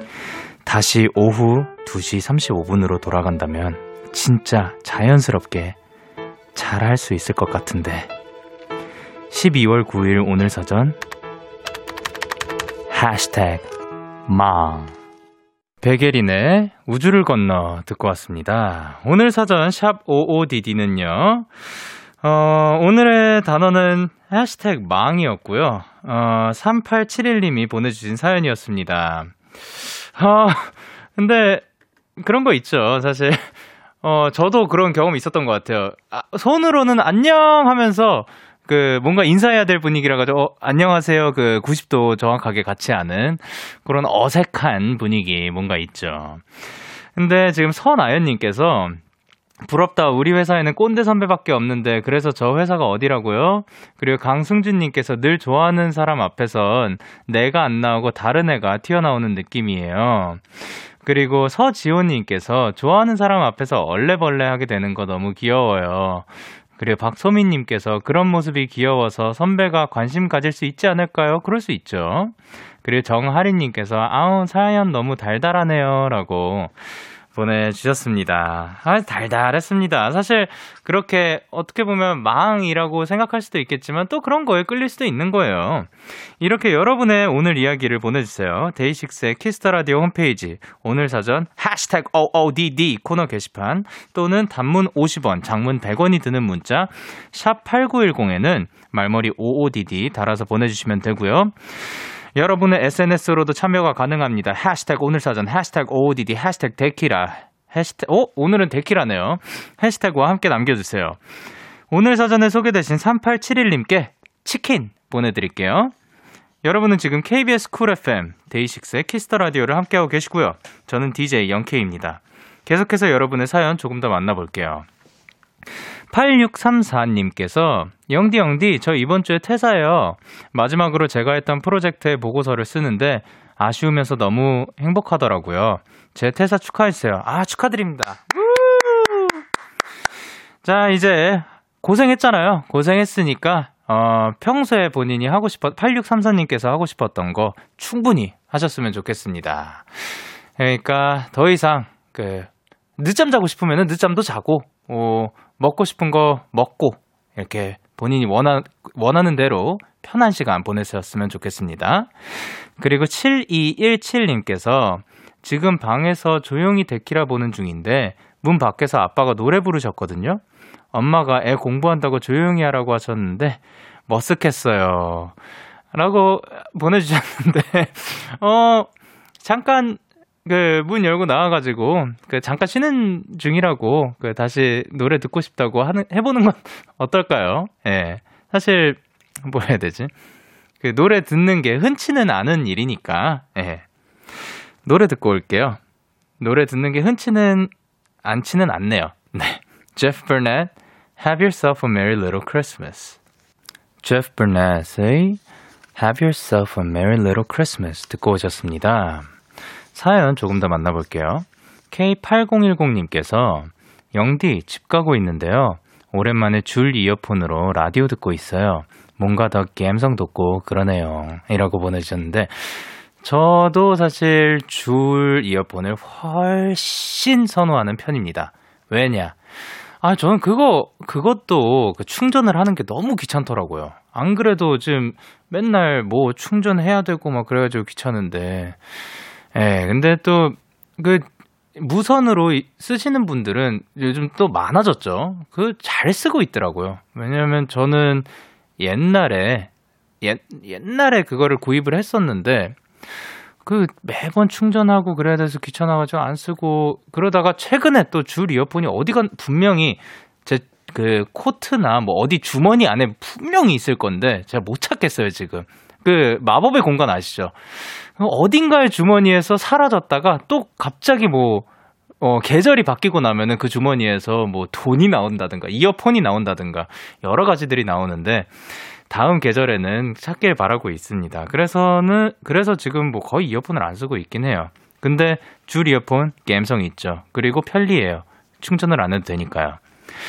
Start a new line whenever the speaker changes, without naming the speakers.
다시 오후 2시 35분으로 돌아간다면 진짜 자연스럽게 잘 할 수 있을 것 같은데 12월 9일 오늘 사전 해시태그 망 베게린의 우주를 건너 듣고 왔습니다. 오늘 사전 샵 OODD는요. 어, 오늘의 단어는 해시태그 망이었고요. 어, 3871님이 보내주신 사연이었습니다. 아, 근데 그런 거 있죠. 사실 어, 저도 그런 경험이 있었던 것 같아요. 아, 손으로는 안녕 하면서 그 뭔가 인사해야 될 분위기라 가지고 어, 안녕하세요. 그 90도 정확하게 같이 하는 그런 어색한 분위기 뭔가 있죠. 근데 지금 선아연 님께서 부럽다. 우리 회사에는 꼰대 선배밖에 없는데 그래서 저 회사가 어디라고요? 그리고 강승준님께서 늘 좋아하는 사람 앞에선 내가 안 나오고 다른 애가 튀어나오는 느낌이에요. 그리고 서지호님께서 좋아하는 사람 앞에서 얼레벌레 하게 되는 거 너무 귀여워요. 그리고 박소민님께서 그런 모습이 귀여워서 선배가 관심 가질 수 있지 않을까요? 그럴 수 있죠. 그리고 정하린님께서 아우 사연 너무 달달하네요라고 보내주셨습니다. 아, 달달했습니다. 사실 그렇게 어떻게 보면 망이라고 생각할 수도 있겠지만 또 그런 거에 끌릴 수도 있는 거예요. 이렇게 여러분의 오늘 이야기를 보내주세요. 데이식스의 키스터라디오 홈페이지 오늘 사전 해시태그 OODD 코너 게시판 또는 단문 50원, 장문 100원이 드는 문자 샵 8910에는 말머리 OODD 달아서 보내주시면 되고요. 여러분의 SNS로도 참여가 가능합니다. 해시태그 오늘 사전, 해시태그 OODD, 해시태그 데키라, 해시태그, 오, 오늘은 데키라네요. 해시태그와 함께 남겨주세요. 오늘 사전에 소개되신 3871님께 치킨 보내드릴게요. 여러분은 지금 KBS 쿨 FM 데이식스의 키스터 라디오를 함께하고 계시고요. 저는 DJ 영케이입니다. 계속해서 여러분의 사연 조금 더 만나볼게요. 8634님께서 영디 영디 저 이번 주에 퇴사해요. 마지막으로 제가 했던 프로젝트의 보고서를 쓰는데 아쉬우면서 너무 행복하더라고요. 제 퇴사 축하했어요. 아 축하드립니다. 우! 자 이제 고생했잖아요. 고생했으니까 어, 평소에 본인이 하고 싶었 8634님께서 하고 싶었던 거 충분히 하셨으면 좋겠습니다. 그러니까 더 이상 그 늦잠 자고 싶으면 늦잠도 자고 어, 먹고 싶은 거 먹고 이렇게 본인이 원하, 원하는 대로 편한 시간 보내셨으면 좋겠습니다. 그리고 7217님께서 지금 방에서 조용히 데키라 보는 중인데 문 밖에서 아빠가 노래 부르셨거든요. 엄마가 애 공부한다고 조용히 하라고 하셨는데 머쓱했어요. 라고 보내주셨는데 어 잠깐 그 문 열고 나와가지고 그 잠깐 쉬는 중이라고 그 다시 노래 듣고 싶다고 하는 해보는 건 어떨까요? 예 사실 뭐 해야 되지 그 노래 듣는 게 흔치는 않은 일이니까 예 노래 듣고 올게요 노래 듣는 게 흔치는 않지는 않네요 네 Jeff Burnett Have Yourself a Merry Little Christmas Jeff Burnett의 Have Yourself a Merry Little Christmas 듣고 오셨습니다. 사연 조금 더 만나볼게요. K8010님께서 영디 집 가고 있는데요. 오랜만에 줄 이어폰으로 라디오 듣고 있어요. 뭔가 더 감성 돋고 그러네요. 이라고 보내주셨는데 저도 사실 줄 이어폰을 훨씬 선호하는 편입니다. 왜냐? 아, 저는 그거, 그것도 그 충전을 하는 게 너무 귀찮더라고요. 안 그래도 지금 맨날 뭐 충전해야 되고 막 그래가지고 귀찮은데. 예, 근데 또, 그, 무선으로 이- 쓰시는 분들은 요즘 또 많아졌죠. 그 잘 쓰고 있더라고요. 왜냐면 저는 옛날에, 옛, 옛날에 그거를 구입을 했었는데, 그 매번 충전하고 그래야 돼서 귀찮아가지고 안 쓰고 그러다가 최근에 또 줄 이어폰이 어디가 분명히 제 그 코트나 뭐 어디 주머니 안에 분명히 있을 건데 제가 못 찾겠어요 지금 그 마법의 공간 아시죠? 어딘가의 주머니에서 사라졌다가 또 갑자기 뭐 어, 계절이 바뀌고 나면은 그 주머니에서 뭐 돈이 나온다든가 이어폰이 나온다든가 여러 가지들이 나오는데 다음 계절에는 찾길 바라고 있습니다. 그래서는 그래서 지금 뭐 거의 이어폰을 안 쓰고 있긴 해요. 근데 줄 이어폰 감성이 있죠. 그리고 편리해요. 충전을 안 해도 되니까요.